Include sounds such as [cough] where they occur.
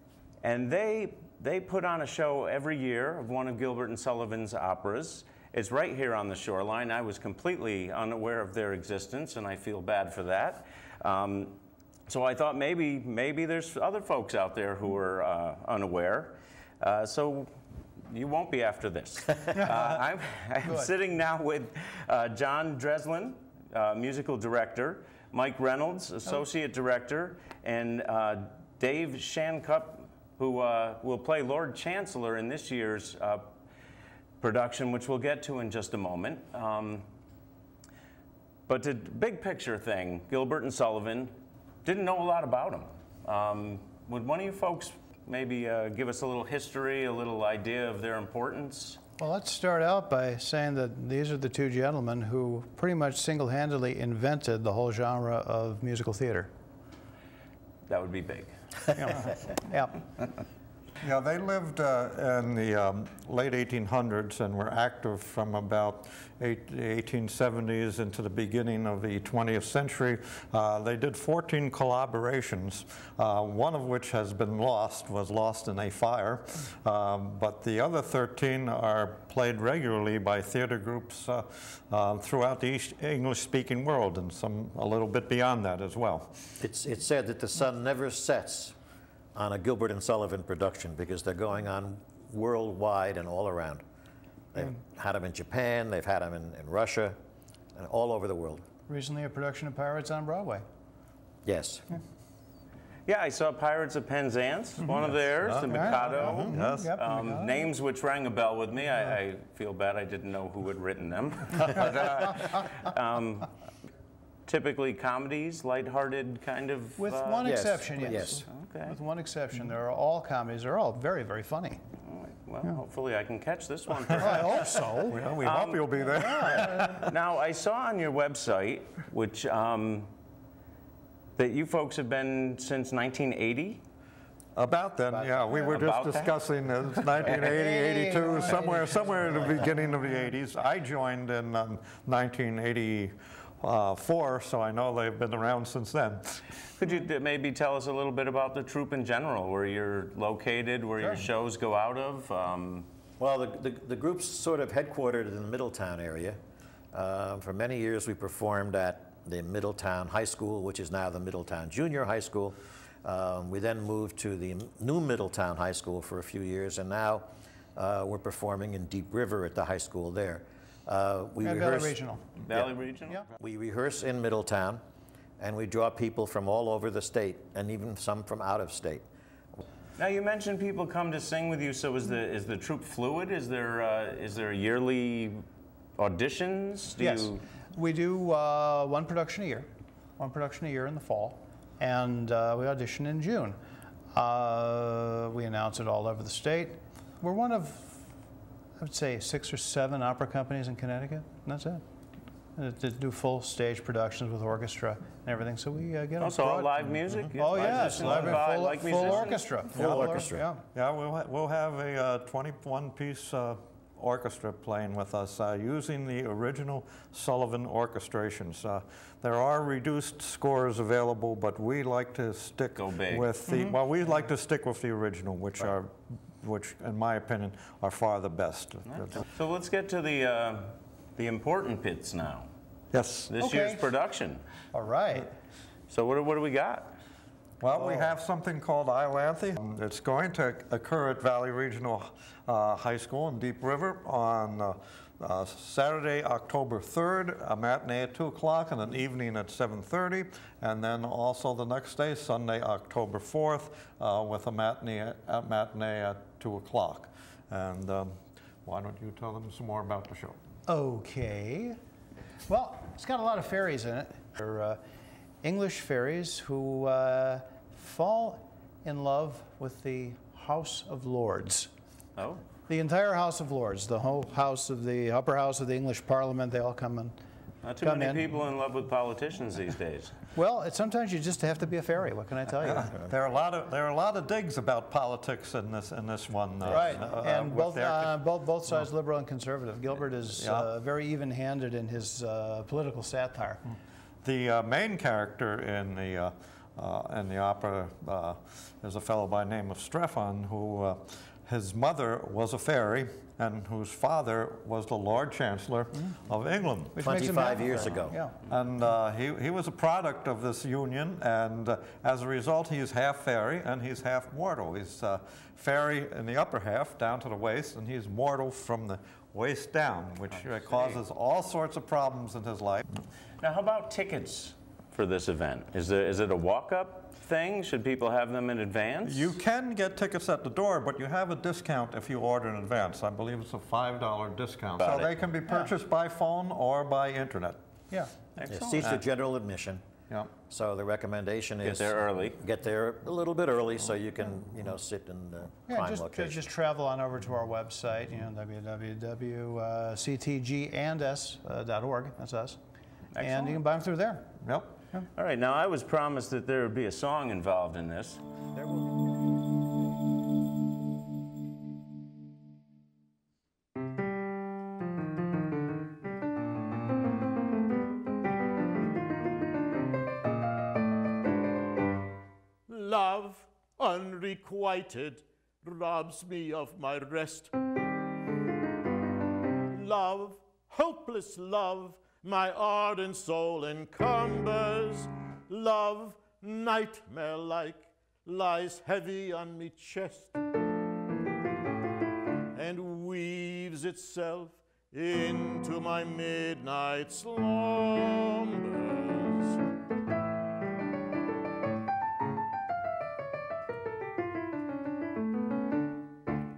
and they, they put on a show every year of one of Gilbert and Sullivan's operas. It's right here on the shoreline. I was completely unaware of their existence, and I feel bad for that. Um, so I thought maybe, maybe there's other folks out there who are uh, unaware. Uh, so you won't be after this. [laughs] uh, I'm, I'm sitting now with uh, John Dreslin, uh, musical director, Mike Reynolds, associate director, and uh, Dave Schancupp, who uh, will play Lord Chancellor in this year's uh, production, which we'll get to in just a moment. Um, but the big picture thing, Gilbert and Sullivan didn't know a lot about them. Um, would one of you folks maybe uh, give us a little history, a little idea of their importance? Well, let's start out by saying that these are the two gentlemen who pretty much single-handedly invented the whole genre of musical theater. That would be big. [laughs] Yeah. [laughs] yeah. Yeah, they lived uh, in the um, late 1800s and were active from about the 1870s into the beginning of the 20th century. Uh, they did 14 collaborations, uh, one of which has been lost, was lost in a fire, um, but the other 13 are played regularly by theater groups uh, uh, throughout the English-speaking world and some a little bit beyond that as well. It's, it's said that the sun never sets on a Gilbert and Sullivan production because they're going on worldwide and all around. They've mm. had them in Japan, they've had them in, in, Russia, and all over the world. Recently, a production of Pirates on Broadway. Yes. Yeah, yeah I saw Pirates of Penzance, mm -hmm. one of theirs, the Mikado. Mm -hmm. Yes. Um, names which rang a bell with me. I, I, feel bad I didn't know who had written them. [laughs] but, uh, um, typically comedies, lighthearted kind of? With uh, one yes. exception, yes. yes. Okay. With one exception. They're all comedies. They're all very, very funny. Well, yeah. hopefully I can catch this one. [laughs] I hope so. Well, we um, hope you'll be there. now, I saw on your website, which um, that you folks have been since 1980. About then, About, yeah. We were just discussing 1980, [laughs] 82, somewhere, somewhere in the beginning of the 80s. I joined in um, 1980 uh, four, so I know they've been around since then. Could you maybe tell us a little bit about the troupe in general, where you're located, where sure. your shows go out of? Um, well, the, the, the, group's sort of headquartered in the Middletown area. Uh, for many years, we performed at the Middletown High School, which is now the Middletown Junior High School. Um, we then moved to the new Middletown High School for a few years, and now uh, we're performing in Deep River at the high school there. Uh, we yeah, rehearse, Valley Regional. Valley yeah. Regional? Yeah. We rehearse in Middletown, and we draw people from all over the state, and even some from out of state. Now you mentioned people come to sing with you. So is the is the troupe fluid? Is there uh, is there yearly auditions? Do yes, you... we do uh, one production a year, one production a year in the fall, and uh, we audition in June. Uh, we announce it all over the state. We're one of I would say six or seven opera companies in Connecticut, and that's it. Uh, to do full stage productions with orchestra and everything. So we uh, get also all live music. Mm -hmm. Oh yes, live, full, like full orchestra. Full yeah, orchestra. Yeah, yeah. We'll ha we'll have a 21-piece uh, uh, orchestra playing with us uh, using the original Sullivan orchestrations. Uh, there are reduced scores available, but we like to stick with the. Mm -hmm. Well, we like to stick with the original, which right. are which, in my opinion, are far the best. So let's get to the, uh, the important pits now. Yes. This okay. year's production. All right. So what, what do we got? Well, oh. we have something called Iolanthe. It's going to occur at Valley Regional uh, High School in Deep River on uh, uh, Saturday, October 3rd, a matinee at 2 o'clock and an evening at 7.30. And then also the next day, Sunday, October 4th, uh, with a matinee, a matinee at 2 o'clock. And um, why don't you tell them some more about the show? Okay. Well, it's got a lot of fairies in it. They're uh, English fairies who uh, fall in love with the House of Lords. Oh. The entire House of Lords, the whole house of the upper house of the English Parliament, they all come in. Not too come many in. people in love with politicians these days. Well, it, sometimes you just have to be a fairy. What can I tell you? [laughs] There are a lot of there are a lot of digs about politics in this in this one. uh, Right, uh, and with both, their- uh, both, both sides, liberal and conservative. Gilbert is Yeah. uh, very even-handed in his uh, political satire. The uh, main character in the uh, uh, in the opera uh, is a fellow by the name of Strephon, who uh, his mother was a fairy, and whose father was the Lord Chancellor of England. Which 25 years ago. Yeah. And uh, he, he was a product of this union, and uh, as a result, he's half fairy and he's half mortal. He's uh, fairy in the upper half, down to the waist, and he's mortal from the waist down, which uh, causes all sorts of problems in his life. Now, how about tickets for this event? Is, there, is it a walk-up thing? Should people have them in advance? You can get tickets at the door, but you have a discount if you order in advance. I believe it's a $5 discount. Got so it. they can be purchased by phone or by internet. Yeah. Yeah, Excellent. Seats are general admission. Yeah. So the recommendation Get is get there early. Get there a little bit early so you can, you know, sit in the Yeah, prime just, location. just travel on over to our website, you know, www.ctgands.org. Uh, uh, that's us. Excellent. And you can buy them through there. Yep. All right, now I was promised that there would be a song involved in this. There will- Love unrequited robs me of my rest. Love, hopeless love, my ardent soul encumbers. Love, nightmare like, lies heavy on me chest and weaves itself into my midnight slumbers.